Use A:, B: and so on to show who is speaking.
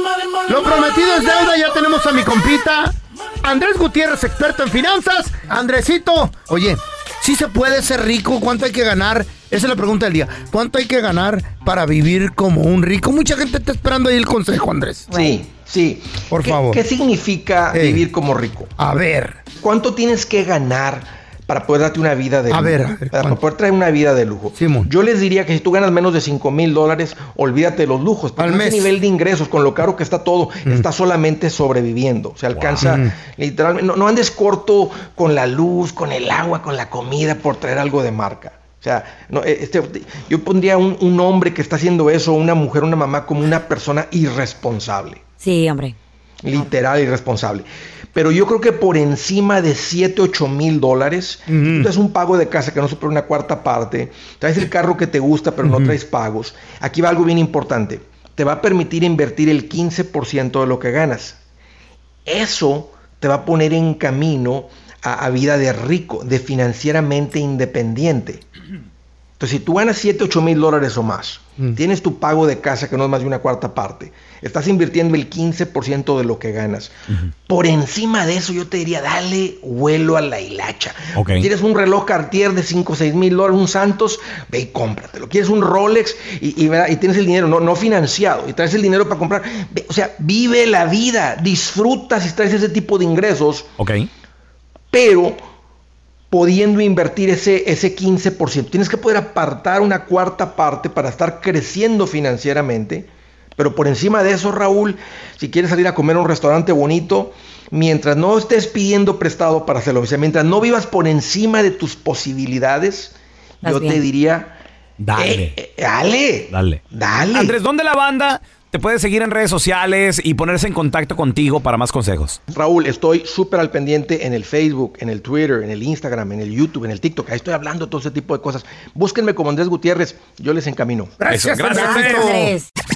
A: Lo prometido es deuda, ya tenemos a mi compita Andrés Gutiérrez, experto en finanzas. Andresito, oye, si se puede ser rico? ¿Cuánto hay que ganar? Esa es la pregunta del día. ¿Cuánto hay que ganar para vivir como un rico? Mucha gente está esperando ahí el consejo, Andrés.
B: Sí, sí.
A: Por
B: ¿Qué-
A: favor.
B: ¿Qué significa
A: Eh.
B: vivir como rico?
A: A ver.
B: ¿Cuánto tienes que ganar para poder darte una vida de
A: A
B: lujo?
A: ver, a ver,
B: para poder traer una vida de lujo. Yo les diría que si tú ganas menos de 5 mil dólares, olvídate de los lujos. Al
A: mes.
B: nivel de ingresos, con lo caro que está todo, está solamente sobreviviendo. Se alcanza
A: Mm.
B: literalmente. No, no andes corto con la luz, con el agua, con la comida por traer algo de marca. O sea, no, eh, este, yo pondría un, un hombre que está haciendo eso, una mujer, una mamá, como una persona irresponsable.
C: Sí, hombre.
B: Literal irresponsable. Pero yo creo que por encima de 7, 8 mil dólares, tú es un pago de casa que no supera una cuarta parte, traes el carro que te gusta pero no traes pagos. Aquí va algo bien importante. Te va a permitir invertir el 15% de lo que ganas. Eso te va a poner en camino a, a vida de rico, de financieramente independiente. Entonces, si tú ganas 7, 8 mil dólares o más, tienes tu pago de casa que no es más de una cuarta parte, estás invirtiendo el 15% de lo que ganas. Por encima de eso, yo te diría, dale vuelo a la hilacha.
D: Ok.
B: Quieres un reloj Cartier de 5, 6 mil dólares, un Santos, ve y cómpratelo. Quieres un Rolex y, y, ¿verdad? y tienes el dinero, no, no financiado, y traes el dinero para comprar. Ve, o sea, vive la vida, disfruta si traes ese tipo de ingresos.
D: Ok.
B: pero pudiendo invertir ese, ese 15%. Tienes que poder apartar una cuarta parte para estar creciendo financieramente. Pero por encima de eso, Raúl, si quieres salir a comer a un restaurante bonito, mientras no estés pidiendo prestado para hacerlo, o sea, mientras no vivas por encima de tus posibilidades,
D: Estás
B: yo te
D: bien.
B: diría,
D: Dale.
B: eh, dale,
D: Dale.
B: dale.
D: Andrés, ¿dónde la banda te puede seguir en redes sociales y ponerse en contacto contigo para más consejos?
B: Raúl, estoy súper al pendiente en el Facebook, en el Twitter, en el Instagram, en el YouTube, en el TikTok. Ahí estoy hablando todo ese tipo de cosas. Búsquenme como Andrés Gutiérrez, yo les encamino.
D: Gracias, Eso, gracias, Andrés. Andrés.